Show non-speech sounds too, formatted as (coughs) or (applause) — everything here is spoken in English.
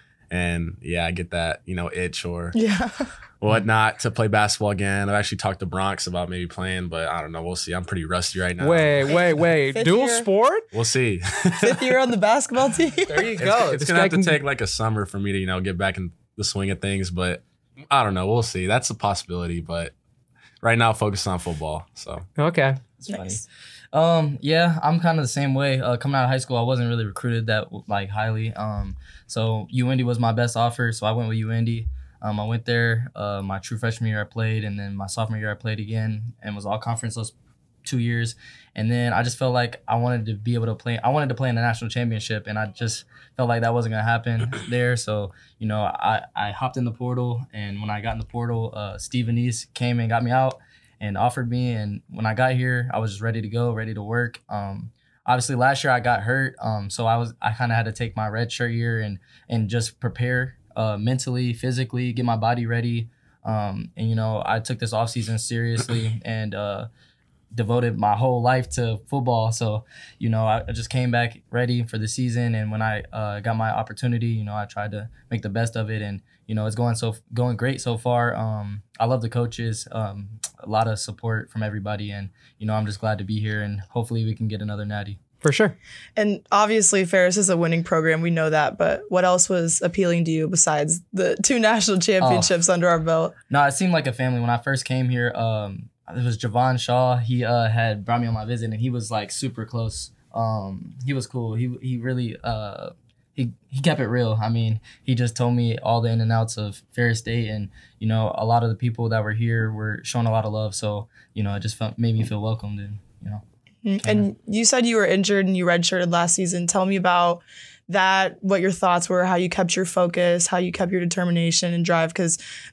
And yeah, I get that, you know, itch or (laughs) Yeah. whatnot to play basketball again. I've actually talked to Bronx about maybe playing, but I don't know. We'll see. I'm pretty rusty right now. Wait, wait, wait. (laughs) Fifth Dual year. sport? We'll see. Fifth year (laughs) on the basketball team. There you go. it's This gonna have to take like a summer for me to, you know, get back in the swing of things. But I don't know. We'll see. That's a possibility. But right now, focus on football. So Okay. It's funny. Nice. Um, yeah, I'm kind of the same way. Uh, coming out of high school, I wasn't really recruited that like highly. Um, so UIndy was my best offer, so I went with UIndy. Um, I went there. Uh, my true freshman year I played, and then my sophomore year I played again, and was all conference those two years. And then I just felt like I wanted to be able to play. I wanted to play in the national championship, and I just felt like that wasn't gonna happen (coughs) there. So you know, I I hopped in the portal, and when I got in the portal, uh, Steve East came and got me out and offered me. And when I got here, I was just ready to go, ready to work. Um, obviously, last year I got hurt, um, so I was I kind of had to take my red shirt year and and just prepare uh, mentally, physically, get my body ready. Um, and you know, I took this off season seriously (clears throat) and uh, devoted my whole life to football. So you know, I, I just came back ready for the season. And when I uh, got my opportunity, you know, I tried to make the best of it. And you know, it's going so going great so far. Um, I love the coaches. Um, a lot of support from everybody, and you know, I'm just glad to be here. And hopefully, we can get another natty. For sure. And obviously, Ferris is a winning program. We know that. But what else was appealing to you besides the two national championships under our belt? No, it seemed like a family when I first came here. Um, it was Javon Shaw. He uh had brought me on my visit, and he was like super close. Um, he was cool. He he really uh he he kept it real. I mean, he just told me all the in and outs of Ferris State, and you know, a lot of the people that were here were showing a lot of love. So you know, it just felt, made me feel welcomed, and you know. Mm, And you said you were injured and you redshirted last season. Tell me about that, what your thoughts were, how you kept your focus, how you kept your determination and drive. Because